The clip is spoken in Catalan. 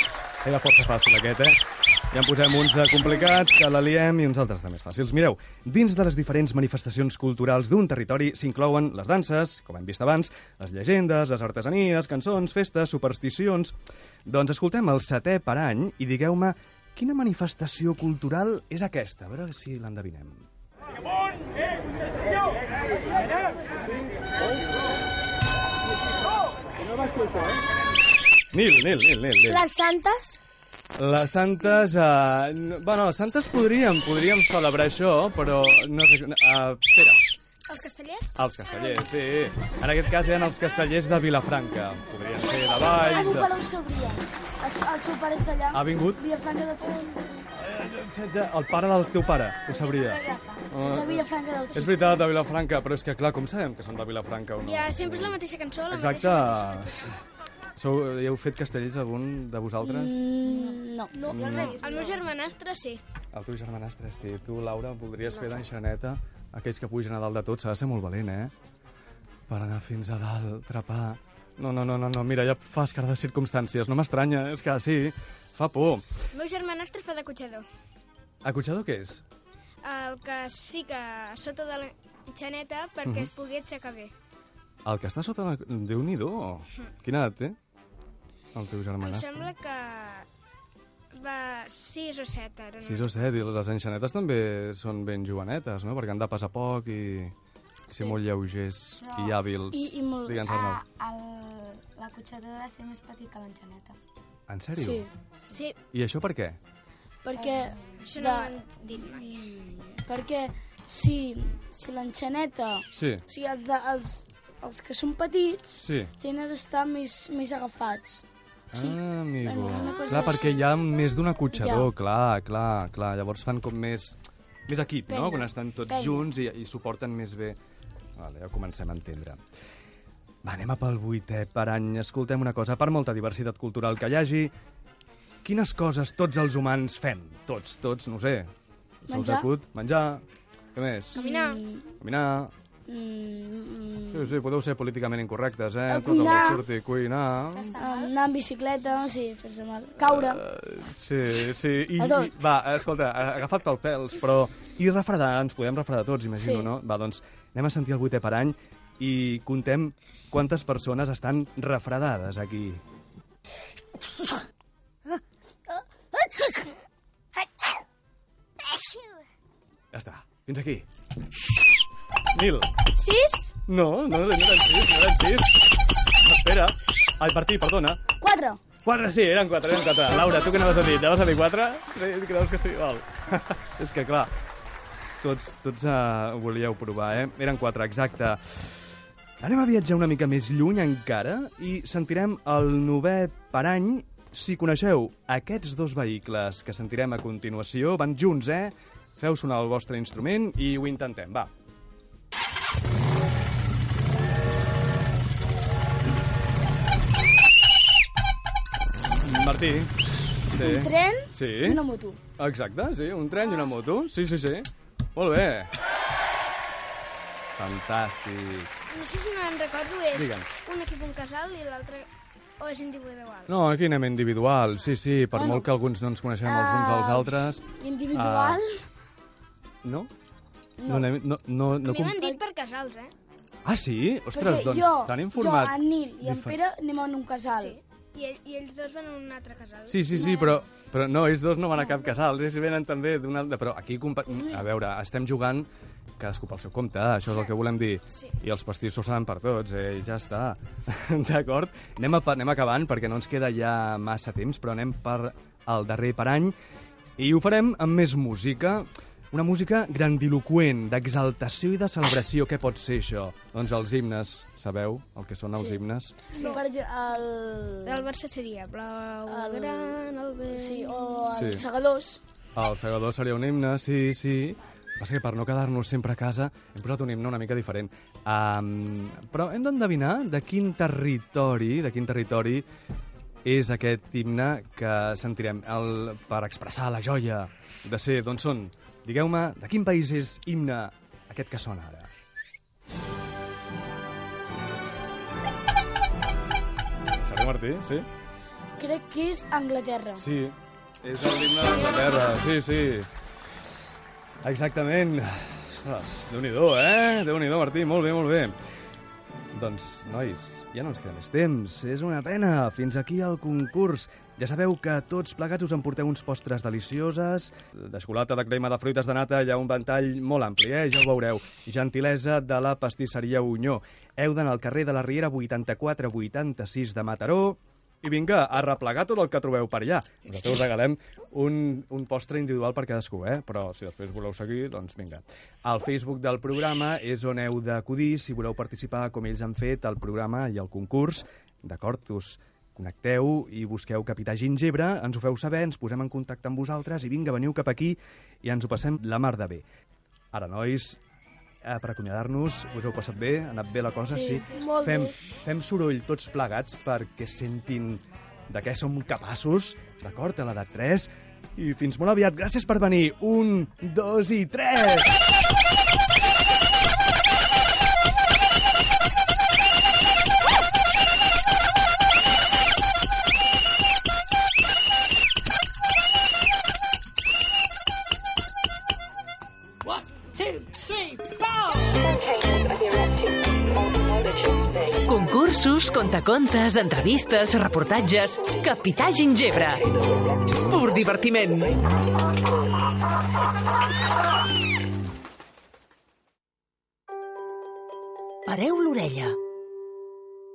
Era força fàcil aquest, eh? Ja en posem uns de complicats, que la liem, i uns altres de més fàcils. Mireu, dins de les diferents manifestacions culturals d'un territori s'inclouen les danses, com hem vist abans, les llegendes, les artesanies, cançons, festes, supersticions... Doncs escoltem el setè per any i digueu-me quina manifestació cultural és aquesta. A veure si l'endevinem. Nil, Nil, Nil, Nil, Nil. Les santes? Les santes... Uh, bueno, les santes podríem, podríem celebrar això, però no sé... Uh, espera, Els castellers? els castellers, sí. En aquest cas eren els castellers de Vilafranca. Podrien ser de Ah, Valls... pare ho sabria. El, el seu pare és d'allà. Ha vingut? Vilafranca del Sul. El pare del teu pare, ho sabria. De Vilafranca del És Sul. veritat, de Vilafranca, però és que, clar, com sabem que són de Vilafranca o no? Ja, sempre és la mateixa cançó, la Exacte. mateixa Sou, hi heu fet castellers algun de vosaltres? Mm, no. No, he vist. El meu germanastre sí. El teu germanastre, sí. Tu, Laura, voldries fer d'enxaneta? Aquells que pugen a dalt de tot, s'ha de ser molt valent, eh? Per anar fins a dalt, trepar... No, no, no, no, no. mira, ja fas cara de circumstàncies. No m'estranya, és que sí, fa por. El meu germanastre fa de cotxador. Acotxador què és? El que es fica sota de l'enxaneta perquè Mhm. es pugui aixecar bé. El que està sota la... Déu-n'hi-do. Quina edat té? El teu Em germanastre? sembla que va 6 o 7 ara. No? 6 o 7, i les enxanetes també són ben jovenetes, no? Perquè han de passar poc i ser molt lleugers No. i hàbils. I, i molt... Digue'ns, Ah, Arnau. el, la cotxadora ha de ser més petit que l'enxaneta. En sèrio? Sí. Sí, I això per què? Perquè... això no m'han dit mai. Perquè si, si l'enxaneta... Sí. O sigui, els, de, els, els que són petits Sí. tenen d'estar més, més agafats. Ah, amigo. Bueno, una cosa Clar, perquè hi ha més d'un acotxador, Ja. clar, clar, clar. Llavors fan com més, més equip, no? Penya, Quan estan tots penya. junts i, i suporten més bé. Vale, ja ho comencem a entendre. Va, anem a pel vuitè per any. Escoltem una cosa, per molta diversitat cultural que hi hagi, quines coses tots els humans fem? Tots, tots, no ho sé. Se us Menjar. acut? Menjar. Què més? Caminar. Caminar. Mm, Sí, sí, podeu ser políticament incorrectes, eh? A Tot el que cuinar. surti, cuinar. anar en bicicleta, sí, fer-se mal. Caure. Sí, sí. I, A tot. i, va, escolta, agafa't pel pèls, però... I refredar, ens podem refredar tots, imagino, Sí. no? Va, doncs, anem a sentir el vuitè per any i contem quantes persones estan refredades aquí. Ja està, fins aquí. Nil. Sis? No, no, no eren sis, no eren sis. Espera. Ai, Martí, perdona. Quatre. Quatre, sí, eren quatre, eren quatre. Laura, tu què anaves a dir? Anaves a dir quatre? Sí, creus que sí? Val. És que, clar, tots, tots uh, ho volíeu provar, eh? Eren quatre, exacte. Anem a viatjar una mica més lluny encara i sentirem el novè per any. Si coneixeu aquests dos vehicles que sentirem a continuació, van junts, eh? Feu sonar el vostre instrument i ho intentem, va. Martí. Sí. Un tren Sí. i una moto. Exacte, sí, un tren i una moto. Sí, sí, sí. Molt bé. Fantàstic. No sé si me'n recordo, és Digue'ns. un equip un casal i l'altre... O és individual? No, aquí anem individual, sí, sí, per Bueno. molt que alguns no ens coneixem els uns als Ah, altres. Individual? No? No. anem, no, no, A no mi com... m'han dit per casals, eh? Ah, sí? Ostres, Perquè doncs jo, t'han informat. Jo, en Nil i en difer- Pere anem en un casal. Sí. I, ell, I ells dos van a un altre casal. Sí, sí, sí, però, però no, ells dos no van a cap casal, ells venen també d'un altre... Però aquí, a veure, estem jugant cadascú pel seu compte, això és el que volem dir. Sí. I els pastissos seran per tots, eh? i ja està. D'acord? Anem, a, anem acabant, perquè no ens queda ja massa temps, però anem per el darrer per any, i ho farem amb més música. Una música grandiloquent, d'exaltació i de celebració. Què pot ser això? Doncs els himnes, sabeu el que són els Sí. himnes? Sí. Per exemple, el... El Barça seria blau, El- el gran, el vell... Sí, o els Sí. segadors. El segador seria un himne, sí, sí. Passa que per no quedar-nos sempre a casa hem posat un himne una mica diferent. Um, però hem d'endevinar de quin territori, de quin territori és aquest himne que sentirem el, per expressar la joia de ser d'on són. Digueu-me, de quin país és himne aquest que sona ara? Sabeu, Martí? Sí? Crec que és Anglaterra. Sí, és l'himne d'Anglaterra, sí, sí. Exactament. Ostres, Déu-n'hi-do, eh? Déu-n'hi-do, Martí, molt bé, molt bé. Doncs, nois, ja no ens queda més temps. És una pena. Fins aquí el concurs. Ja sabeu que tots plegats us emporteu uns postres delicioses, de xocolata, de crema, de fruites de nata, hi ha un ventall molt ampli, eh? ja ho veureu. Gentilesa de la pastisseria Unyó. Heu d'anar al carrer de la Riera 84-86 de Mataró, i vinga, a replegar tot el que trobeu per allà. Nosaltres us regalem un, un postre individual per cadascú, eh? Però si després voleu seguir, doncs vinga. El Facebook del programa és on heu d'acudir si voleu participar com ells han fet el programa i el concurs. D'acord? Us connecteu i busqueu Capità Gingebre, ens ho feu saber, ens posem en contacte amb vosaltres i vinga, veniu cap aquí i ens ho passem la mar de bé. Ara, nois, eh, per acomiadar-nos, us heu passat bé? Ha anat bé la cosa? Sí, Sí. molt fem, bé. fem soroll tots plegats perquè sentin de què som capaços, d'acord? A l'edat 3. I fins molt aviat. Gràcies per venir. Un, dos i tres! Contacontes, entrevistes, reportatges... Capità Gingebre. Pur divertiment. Pareu l'orella.